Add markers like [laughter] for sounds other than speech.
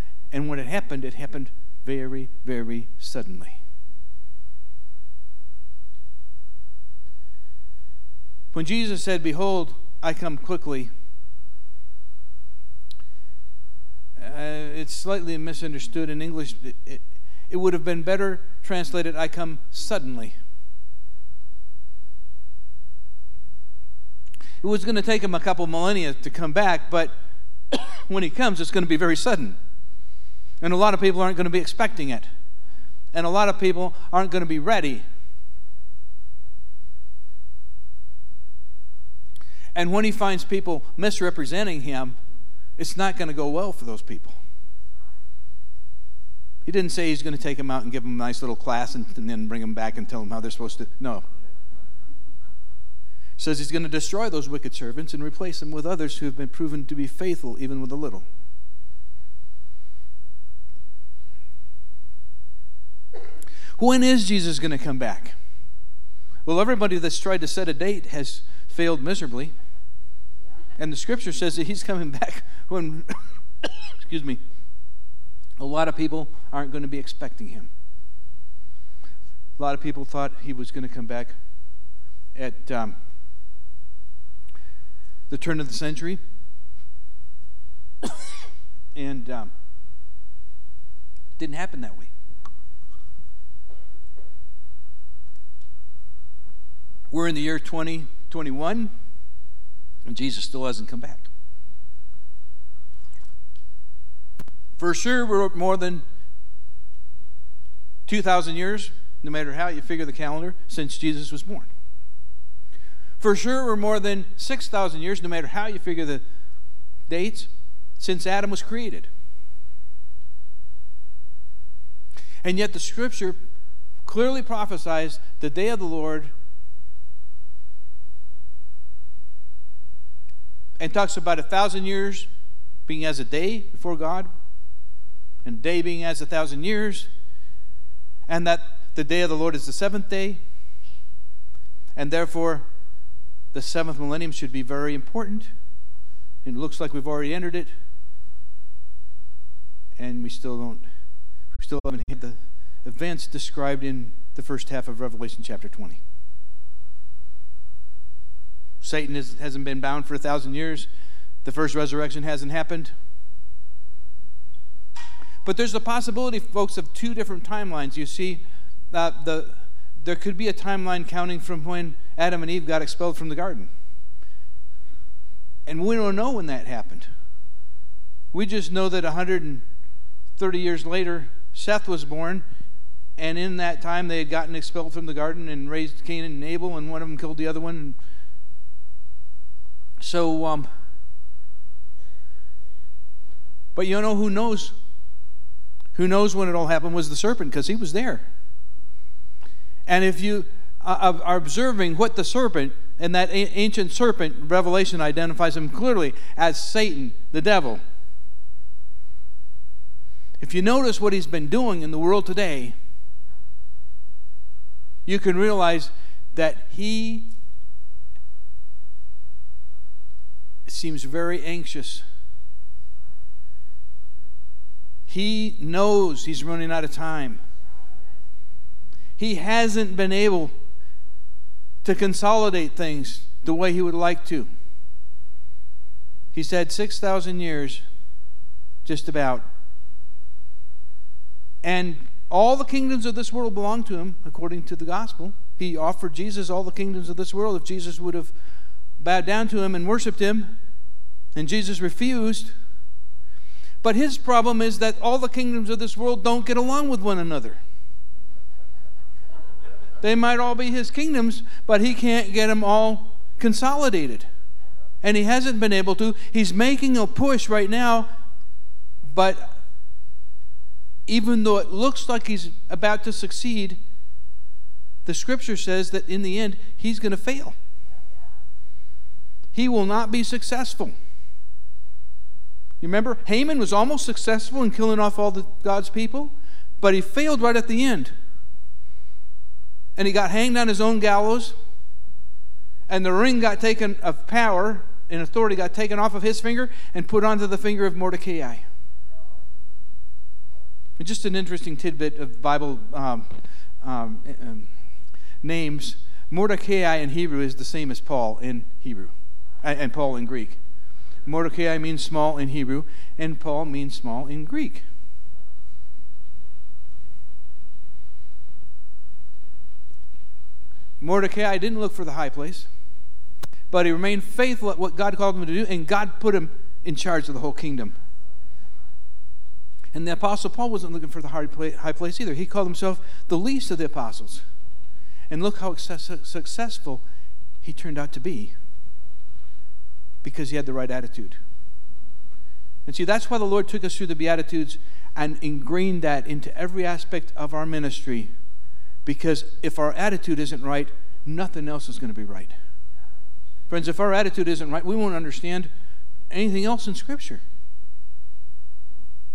And when it happened, it happened very, very suddenly. When Jesus said, Behold, I come quickly, Uh, it's slightly misunderstood in English. It, it would have been better translated, I come suddenly. It was going to take him a couple millennia to come back, but [coughs] when he comes, it's going to be very sudden. And a lot of people aren't going to be expecting it. And a lot of people aren't going to be ready. And when he finds people misrepresenting him, it's not going to go well for those people. He didn't say he's going to take them out and give them a nice little class and, and then bring them back and tell them how they're supposed to. No. He says he's going to destroy those wicked servants and replace them with others who have been proven to be faithful even with a little. When is Jesus going to come back? Well, everybody that's tried to set a date has failed miserably. And the scripture says that he's coming [laughs] back when, [coughs] excuse me, a lot of people aren't going to be expecting him. A lot of people thought he was going to come back at um, the turn of the century. [coughs] and um, didn't happen that way. We're in the year 2021, and Jesus still hasn't come back. For sure, we're more than 2,000 years, no matter how you figure the calendar, since Jesus was born. For sure, we're more than 6,000 years, no matter how you figure the dates, since Adam was created. And yet, the scripture clearly prophesies the day of the Lord and talks about a thousand years being as a day before God, and day being as a thousand years, and that the day of the Lord is the seventh day, and therefore the seventh millennium should be very important. It looks like we've already entered it, and we still don't, we still haven't had the events described in the first half of Revelation chapter 20. Satan is, hasn't been bound for a thousand years. The first resurrection hasn't happened. But there's the possibility, folks, of two different timelines. You see, uh, the, there could be a timeline counting from when Adam and Eve got expelled from the garden. And we don't know when that happened. We just know that 130 years later, Seth was born, and in that time they had gotten expelled from the garden and raised Cain and Abel, and one of them killed the other one. So, um, but you know who knows? Who knows when it all happened was the serpent because he was there. And if you uh, are observing what the serpent and that ancient serpent, Revelation identifies him clearly as Satan, the devil. If you notice what he's been doing in the world today, you can realize that he seems very anxious. He knows he's running out of time. He hasn't been able to consolidate things the way he would like to. He's had 6,000 years, just about. And all the kingdoms of this world belong to him, according to the gospel. He offered Jesus all the kingdoms of this world. If Jesus would have bowed down to him and worshiped him, and Jesus refused. But his problem is that all the kingdoms of this world don't get along with one another. They might all be his kingdoms, but he can't get them all consolidated. And he hasn't been able to. He's making a push right now, but even though it looks like he's about to succeed, the scripture says that in the end, he's going to fail. He will not be successful. You remember? Haman was almost successful in killing off all the God's people, but he failed right at the end. And he got hanged on his own gallows, and the ring got taken of power and authority got taken off of his finger and put onto the finger of Mordecai. Just an interesting tidbit of Bible um, um, um, names. Mordecai in Hebrew is the same as Paul in Hebrew, and Paul in Greek. Mordecai means small in Hebrew, and Paul means small in Greek. Mordecai didn't look for the high place, but he remained faithful at what God called him to do, and God put him in charge of the whole kingdom. And the Apostle Paul wasn't looking for the high place either. He called himself the least of the apostles. And look how successful he turned out to be because he had the right attitude. And see, that's why the Lord took us through the Beatitudes and ingrained that into every aspect of our ministry. Because if our attitude isn't right, nothing else is going to be right. Friends, if our attitude isn't right, we won't understand anything else in Scripture.